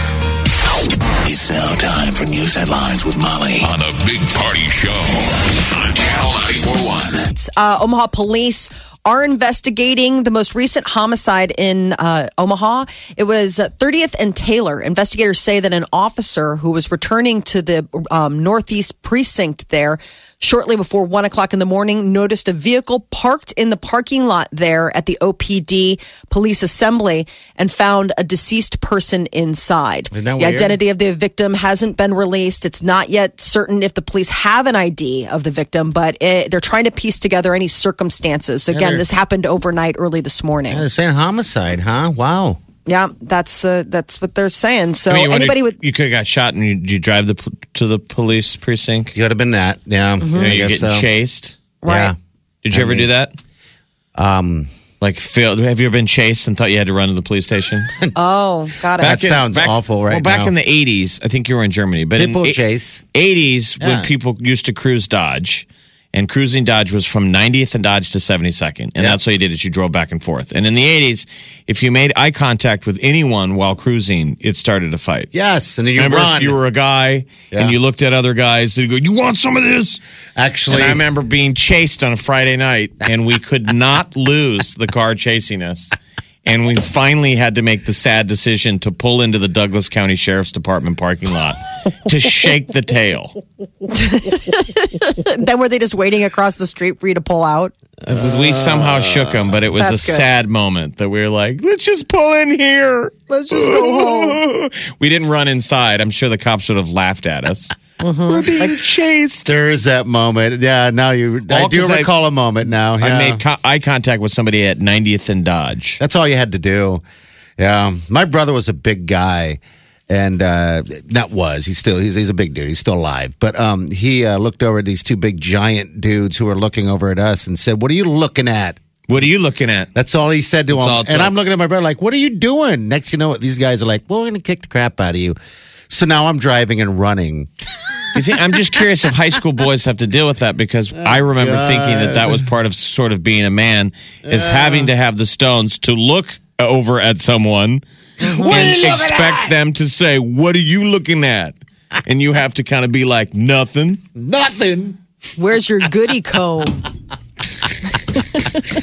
It's now time for news headlines with Molly on the Big Party Show on Channel 941. Uh, Omaha police are investigating the most recent homicide in uh, Omaha. It was uh, 30th and Taylor. Investigators say that an officer who was returning to the um, Northeast precinct there shortly before one o'clock in the morning noticed a vehicle parked in the parking lot there at the OPD police assembly and found a deceased person inside. Isn't that the weird? identity of the victim hasn't been released. It's not yet certain if the police have an ID of the victim, but it, they're trying to piece together any circumstances. So again, they're- this happened overnight, early this morning. They're saying homicide, huh? Wow. Yeah, that's the that's what they're saying. So I mean, you would've- anybody with you could have got shot and you, you drive the p- to the police precinct. You would have been that. Yeah. You I know, Mm-hmm. you're guess getting so. chased. Yeah. right. Did you ever do that? Um, Like, feel, have you ever been chased and thought you had to run to the police station? Oh, got it. That sounds awful right well, back now. in the 80s, I think you were in Germany, but people in eight- chase. 80s Yeah. when people used to cruise Dodge. And cruising Dodge was from 90th and Dodge to 72nd. And Yeah. that's what you did is you drove back and forth. And in the 80s, if you made eye contact with anyone while cruising, it started a fight. Yes, and then you remember run. if you were a guy Yeah. and you looked at other guys and you go, "You want some of this?" actually. And I remember being chased on a Friday night, and we could not lose the car chasing us. And we finally had to make the sad decision to pull into the Douglas County Sheriff's Department parking lot to shake the tail. Then were they just waiting across the street for you to pull out? we somehow shook him, but it was a That's good. sad moment that we were like, let's just pull in here. Let's just go home. We didn't run inside. I'm sure the cops would have laughed at us. Mm-hmm. We're being chased. There is that moment. Yeah, now you. I All do 'cause I- recall a moment now. I yeah. made co- eye contact with somebody at 90th and Dodge. That's all you had to do. Yeah, my brother was a big guy, and uh, that was he's still he's, he's a big dude. He's still alive, but um, he uh, looked over at these two big giant dudes who were looking over at us and said, "What are you looking at?" What are you looking at? That's all he said to That's him. all it and took. I'm looking at my brother like, "What are you doing?" Next, you know what? These guys are like, "Well, we're gonna kick the crap out of you." So now I'm driving and running. You think, I'm just curious if high school boys have to deal with that because Uh, I remember thinking that that was part of sort of being a man is having to have the stones to look over at someone and expect them to say, "What are you looking at?" And you have to kind of be like, "Nothing." Nothing. Where's your goody comb?